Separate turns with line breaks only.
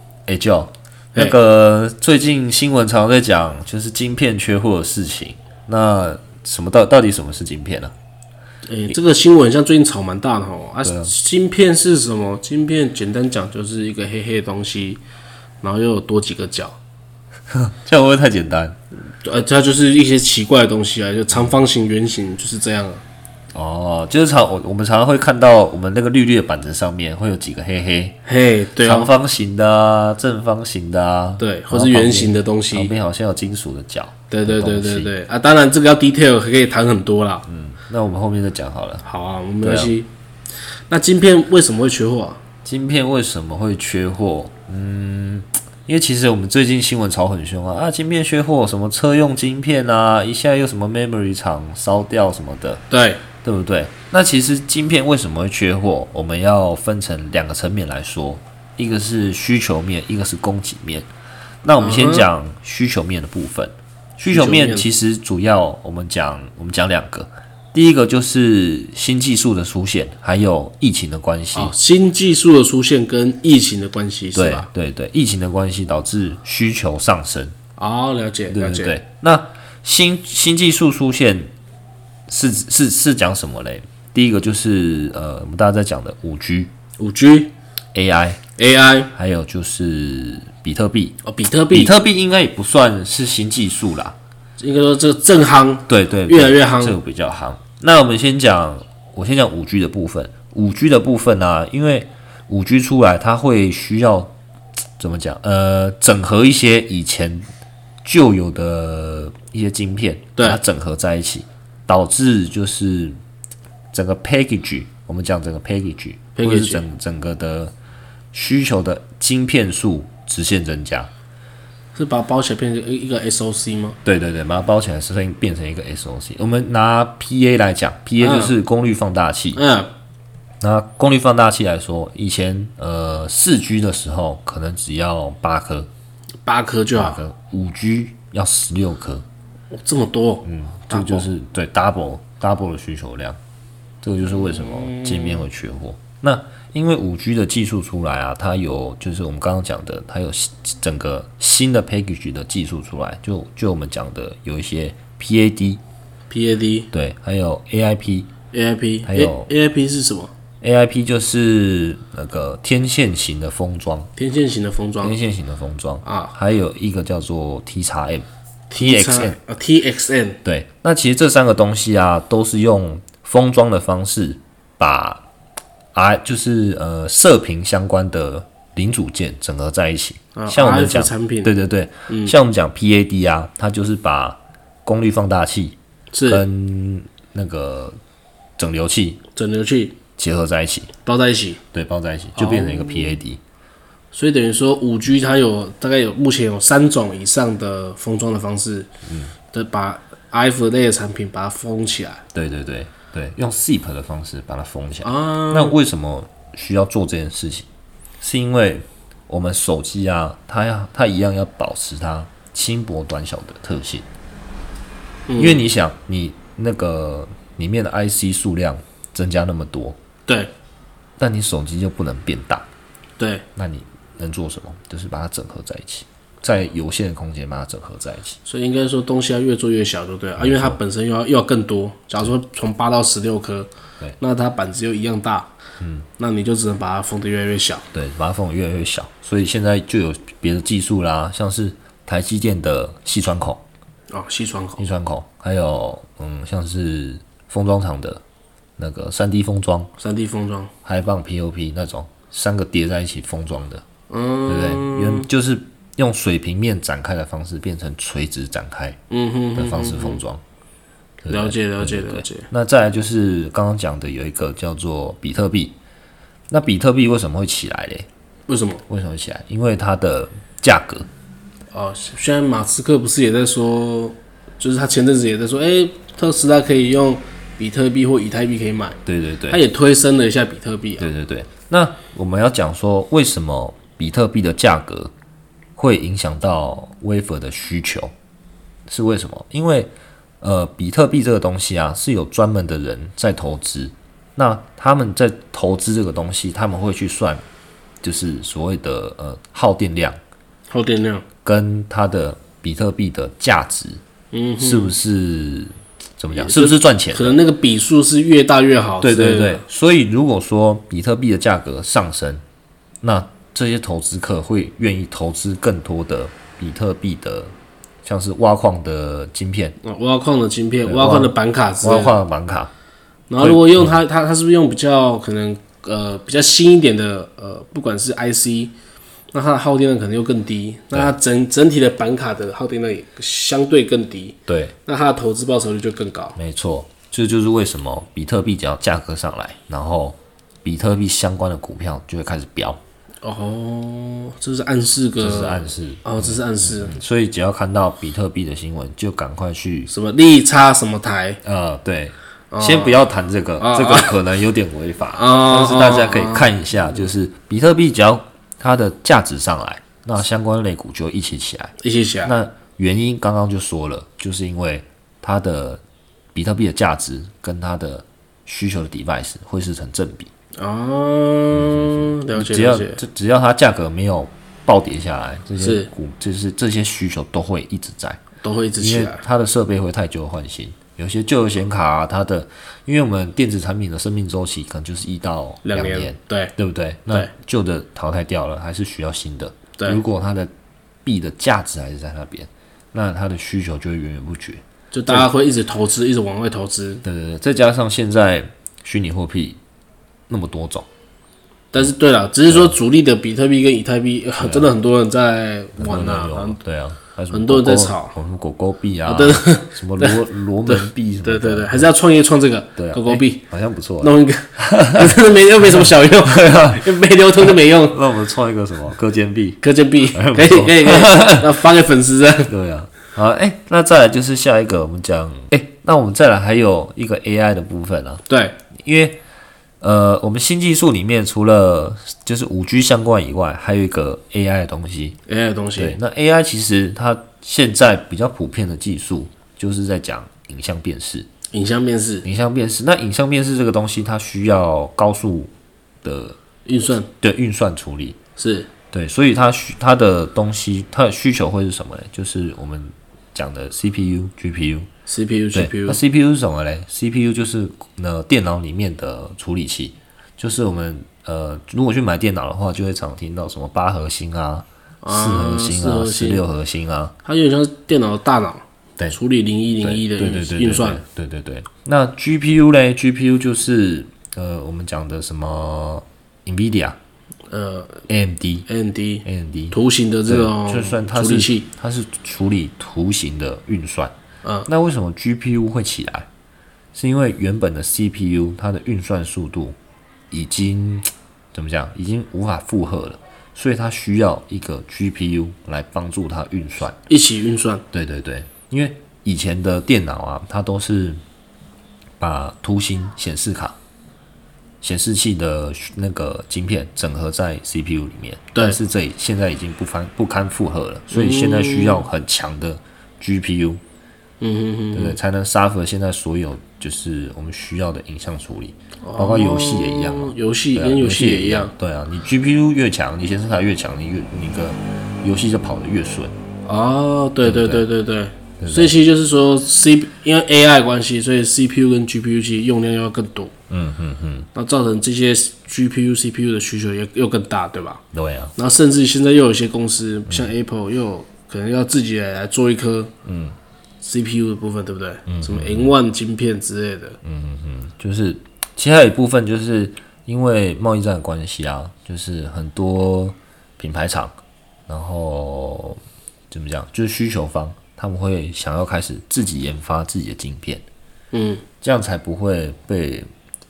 哎、就
嘿
那个最近新闻常常在讲，就是晶片缺货的事情。那什么到到底什么是晶片呢、
诶、这个新闻像最近炒蛮大的哦。啊，芯片是什么？芯片简单讲就是一个黑黑的东西，然后又有多几个角，
这样会不会太简单？
呃，它就是一些奇怪的东西啊，就长方形、圆形就是这样啊。
哦，就是常我我们常常会看到我们那个绿绿的板子上面会有几个黑黑、
嘿，对
长
啊，
方形的啊，正方形的啊，
对，
然后
或是圆形的东
旁边，旁
西，
边好像有金属的角。
对对对
东
对
西
对啊。当然这个要 detail 可以谈很多啦。
嗯那我们后面再讲好了。
好啊，我们没关系。那晶片为什么会缺货、啊？
晶片为什么会缺货？嗯，因为其实我们最近新闻炒很凶啊，啊，晶片缺货，什么车用晶片啊，一下又什么 memory 厂烧掉什么的，
对，
对不对？那其实晶片为什么会缺货，我们要分成两个层面来说，一个是需求面，一个是供给面。那我们先讲需求面的部分。嗯需求
需求
面
面
其实主要我们讲，我们讲两个，第一个就是新技术的出现，还有疫情的关系。
哦，新技术的出现跟疫情的关系是
对
吧？
对对，疫情的关系导致需求上升，
哦，了解
对
了
对
解。
对。那新新技术出现是是是讲什么嘞？第一个就是呃，我们大家在讲的五 G、
五 G、
AI，
AI，
还有就是比特币。
哦，比特
比
币
特币应该也不算是新技术啦，
应该说这个正夯，
对对，
越来越
对
夯
这个比较夯。那我们先讲，我先讲五 G 的部分。五 G 的部分呢、啊因为五 G 出来，它会需要怎么讲？呃，整合一些以前旧有的一些晶片，
对
把它整合在一起，导致就是整个 package，我们讲整个 package，或者是
package
整整个的需求的晶片数直线增加。
是把它包起来变成一一个 SOC 吗？
对对对，把它包起来，是变变成一个 SOC。我们拿 PA 来讲，PA 就是功率放大器。
嗯，
那功率放大器来说，以前呃四 G 的时候可能只要八颗，
八颗就
八
好，
颗；五 G 要十六颗，
哦这么多，嗯，
这个就是对 double double 的需求量。这个就是为什么界面会缺货。那因为五 G 的技术出来啊，它有就是我们刚刚讲的，它有新整个新的 package 的技术出来，就就我们讲的有一些 PAD。
PAD、
对，还有 AIP。
AIP，
还有
A, AIP 是什么？
AIP 就是那个天线型的封装，
天线型的封装
天线型的封装
啊，
还有一个叫做 T x M。TXN
啊 TXN
对，那其实这三个东西啊，都是用封装的方式把啊，就是呃射频相关的零组件整合在一起。
啊
像我们讲
RF 产品嗯
对对对，像我们讲 PAD 啊，它就是把功率放大器
是
跟那个整流器
整流器
结合在一起。
包在一起，
对，包在一起就变成一个 PAD。
所以等于说五 G 它有大概有目前有三种以上的封装的方式，嗯，的把 RF 类的产品把它封起来
对对对对，用 SIP 的方式把它封起来。
啊，
那为什么需要做这件事情？是因为我们手机啊，它要它一样要保持它轻薄短小的特性。因为你想，你那个里面的 IC 数量增加那么多，
对
但你手机就不能变大，
对，
那你能做什么？就是把它整合在一起，在有限的空间把它整合在一起。
所以应该说东西要越做越小，就对了啊，因为它本身又要又要更多。假如说从八到十六颗
对，
那它板子又一样大，嗯，那你就只能把它封得越来越小。
对，把它缝得越来越小，所以现在就有别的技术啦，像是台积电的细穿孔、
哦，西窗口
细穿孔，还有嗯，像是封装厂的那个三 D 封装、
三 D 封装，
嗨棒 POP 那种，三个叠在一起封装的，对不
嗯
对？原就是用水平面展开的方式变成垂直展开
嗯哼
的
哼，
方式封装。对
了解了解
对
了解，
那再来就是刚刚讲的有一个叫做比特币，那比特币为什么会起来嘞？
为什么？
为什么会起来？因为它的价格。
哦，虽然马斯克不是也在说，就是他前阵子也在说，哎、特斯拉可以用比特币或以太币可以买，
对对对
他，也推升了一下比特币、啊。
对对对，那我们要讲说，为什么比特币的价格会影响到 wafer 的需求？是为什么？因为呃，比特币这个东西啊，是有专门的人在投资，那他们在投资这个东西，他们会去算，就是所谓的呃耗电量
耗电量，
跟它的比特币的价值
嗯，
是不是怎么讲，是不是赚钱？
可能那个笔数是越大越好。
对对对，，所以如果说比特币的价格上升，那这些投资客会愿意投资更多的比特币的，像是挖矿的晶片、
啊挖矿的晶片、
对
挖矿的板卡之类
挖
的。
矿的板卡，
然后如果用
嗯
它，它它是不是用比较可能呃比较新一点的呃，不管是 IC，那它的耗电量可能又更低，那它整整体的板卡的耗电量也相对更低，
对，
那它的投资报酬率就更高。
没错，这就是为什么比特币只要价格上来，然后比特币相关的股票就会开始飙，
哦，这是暗示
这是
个
暗示。
哦，这是暗示、
所以只要看到比特币的新闻，就赶快去
什么利差什么台
呃，对，先不要谈这个，这个可能有点违法，
啊
但是大家可以看一下，就是比特币只要它的价值上来，那相关类股就一起起来。
一起啊起来，
那原因刚刚就说了，就是因为它的比特币的价值跟它的需求的 device 会是成正比。
哦，了解
只要
了解，
只只要它价格没有暴跌下来，这些
是
股就是这些需求都会一直在，
都会一直
因
起
为
来，
它的设备会太旧换新，有些旧的显卡、啊、它的，因为我们电子产品的生命周期可能就是一到
两
年，
年，对，
对不对？那
对
旧的淘汰掉了，还是需要新的。
对
如果它的币的价值还是在那边，那它的需求就会源源不绝。
就大家会一直投资，一直往外投资，
对对对，再加上现在虚拟货币那么多种。
但是对
啊
了，只是说主力的比特币跟以太币，呃 真的很多人在玩呐、啊，
对啊，还有什么
很多人
狗狗
在炒
什么狗狗币啊，
对
什么罗罗门币什么
对
的，
对对，还是要创业创这个
对啊，
狗狗币，
哎好像不错啊。
弄一个， 真的没又没什么小用， 又没流通就没用，
那我们创一个什么课间币？
科技币
哎不
可以
错
可 以可以，那发给粉丝这样，
对啊，好，哎，那再来就是下一个，我们讲，哎，那我们再来还有一个 AI 的部分啊，
对，
因为呃，我们新技术里面除了就是五 G 相关以外，还有一个 AI 的东西。
AI 的东西，
对，那 AI 其实它现在比较普遍的技术就是在讲影像辨识。
影像面试
影像辨识，那影像辨识这个东西，它需要高速的
运算
的运算处理，
是
对，所以它需它的东西，它的需求会是什么呢？就是我们讲的 CPU、GPU，
CPU
对，那
GPU，
CPU 是什么嘞？CPU 就是呃电脑里面的处理器，就是我们呃如果去买电脑的话，就会常听到什么八核心啊、四核心
四
啊、
核
十
心
六核心啊，
它有点像是电脑的大脑，
对
处理零一零一的
对对对对
运算，，
对对对。那 GPU 嘞？GPU 就是呃我们讲的什么 NVIDIA、
呃
AMD、
，AMD
AMD，
图形的这种
就算它
处理
是
器，
它是处理图形的运算。
嗯，
那为什么 GPU 会起来？是因为原本的 CPU 它的运算速度已经怎么讲，已经无法负荷了，所以它需要一个 GPU 来帮助它运算。
一起运算，
对对对，因为以前的电脑啊，它都是把图形显示卡、显示器的那个晶片整合在 CPU 里面，
对
但是这里现在已经不堪不堪负荷了，所以现在需要很强的 GPU，、
嗯嗯嗯，
对不对？才能 suffer 现在所有就是我们需要的影像处理，包括游戏也一样嘛
哦，游戏
对啊
哦跟游戏也一样。。
对啊，你 GPU 越强，你显示卡越强，你越你个游戏就跑得越顺。
哦，对对对对对，所以其实就是说 C 因为 AI 的关系，所以 CPU 跟 GPU 其实用量要更多。
嗯嗯嗯，
那造成这些 GPU、CPU 的需求也又更大，对吧？
对啊。
然后甚至现在又有一些公司，像 Apple 又有可能要自己来来做一颗嗯 CPU 的部分，对不对？什么 N One 晶片之类的，
就是其实还有一部分就是因为贸易战的关系啊，就是很多品牌厂，然后怎么讲，就是需求方他们会想要开始自己研发自己的晶片，
嗯，
这样才不会被